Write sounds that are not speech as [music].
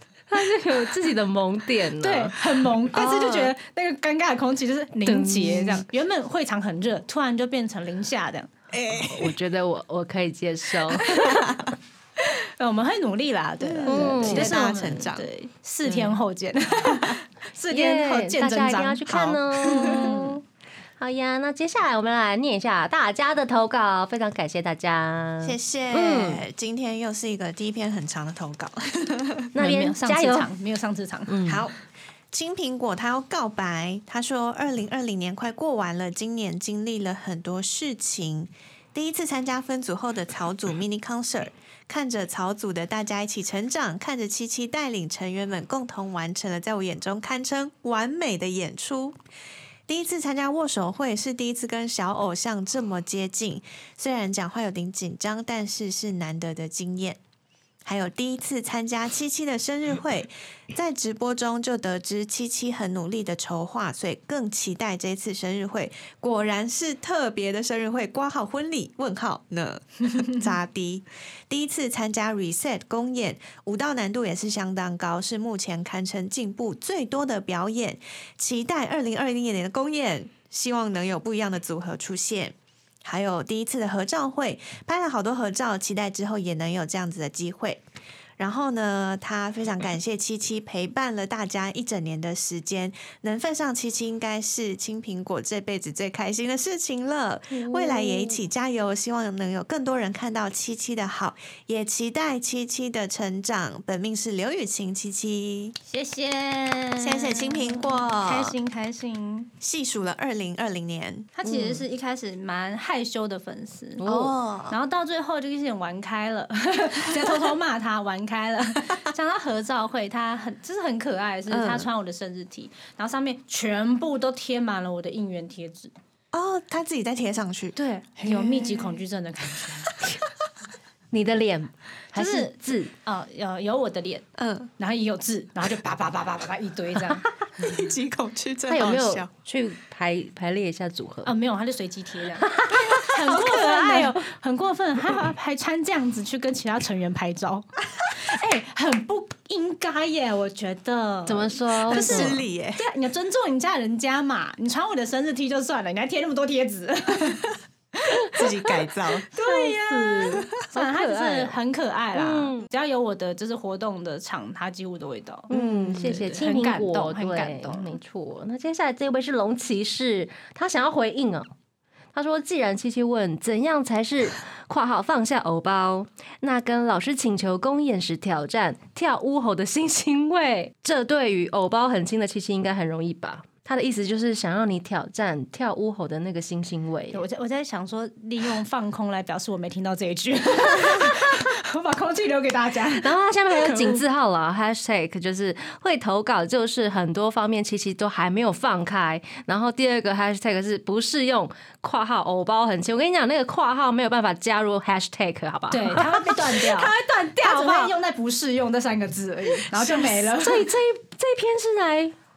他就有自己的萌点呢。对，很 [laughs] 萌，但是就觉得那个尴尬的空气就是凝结这样。嗯原本会场很热，突然就变成零下这样。哎， [laughs] 我觉得我我可以接受。呃，我们会努力啦，对啦，嗯对，期待这是我们大家成长对，四天后见， [laughs] 四天后耶见大真章，家一定要去看好。哦。 [laughs] 好呀，那接下来我们来念一下大家的投稿，非常感谢大家，谢嗯谢。今天又是一个第一篇很长的投稿。那没有边上加次油。场没有上次场，好，青苹果他要告白，他说二零二零年快过完了，今年经历了很多事情。第一次参加分组后的草组 mini concert，看着草组的大家一起成长，看着七七带领成员们共同完成了在我眼中堪称完美的演出。第一次参加握手会是第一次跟小偶像这么接近，虽然讲话有点紧张，但是是难得的经验。还有第一次参加七七的生日会，在直播中就得知七七很努力的筹划，所以更期待这次生日会。果然是特别的生日会，挂号婚礼？问号呢？ [laughs] 咋的？第一次参加 Reset 公演，舞蹈难度也是相当高，是目前堪称进步最多的表演。期待二零二零年的公演，希望能有不一样的组合出现。还有第一次的合照会，拍了好多合照，期待之后也能有这样子的机会。然后呢，他非常感谢七七陪伴了大家一整年的时间，能份上七七应该是青苹果这辈子最开心的事情了。嗯未来也一起加油，希望能有更多人看到七七的好，也期待七七的成长。本命是刘雨晴七七，谢谢，嗯谢谢青苹果，开心开心。嗯细数了二零二零年啊他其实是一开始蛮害羞的粉丝，哦，然后到最后就有点玩开 [laughs] 了，直接偷偷骂他玩开了。像他合照会，他很就是很可爱，是嗯他穿我的生日 T，、然后上面全部都贴满了我的应援贴纸，哦，他自己再贴上去，对，有密集恐惧症的感觉。你的脸还就是是字？哦，有有我的脸，嗯，然后也有字，然后就叭叭叭叭叭叭一堆这样。一级恐惧症他有没好有笑去排排列一下组合？啊，没有，他就随机贴这样。 [laughs] 很过分哦，很过分，还还还穿这样子去跟其他成员拍照， [laughs] 哎、很不应该耶，我觉得。怎么？说？很为什么失礼耶？对啊，你要尊重人家人家嘛，你穿我的生日 T 就算了，你还贴那么多贴纸。自己改造，对呀、 [laughs] 算了，好啊他可只爱是哦很可爱啦，嗯只要有我的就是活动的场，他几乎都会到。嗯，谢谢对青很苹感果，动很对感动没错。那接下来这位是龙骑士，他想要回应哦。他说：“既然七七问怎样才是 [laughs] （括号放下偶包），那跟老师请求公演时挑战跳乌吼的星星位，这对于偶包很轻的七七应该很容易吧？他的意思就是想让你挑战跳乌吼的那个星星尾对。我在我在想说，利用放空来表示我没听到这一句， [laughs] 我把空气留给大家。然后它下面还有井字号了，#hashtag 就是会投稿，就是很多方面其实都还没有放开。然后第二个 #hashtag 是不适用（括号偶包很轻）。我跟你讲，那个括号没有办法加入 #hashtag，好不好？对，它会被断掉，它会断掉它只好不好会用在不适用这三个字而已，然后就没了。所 [laughs] 以这一这一篇是来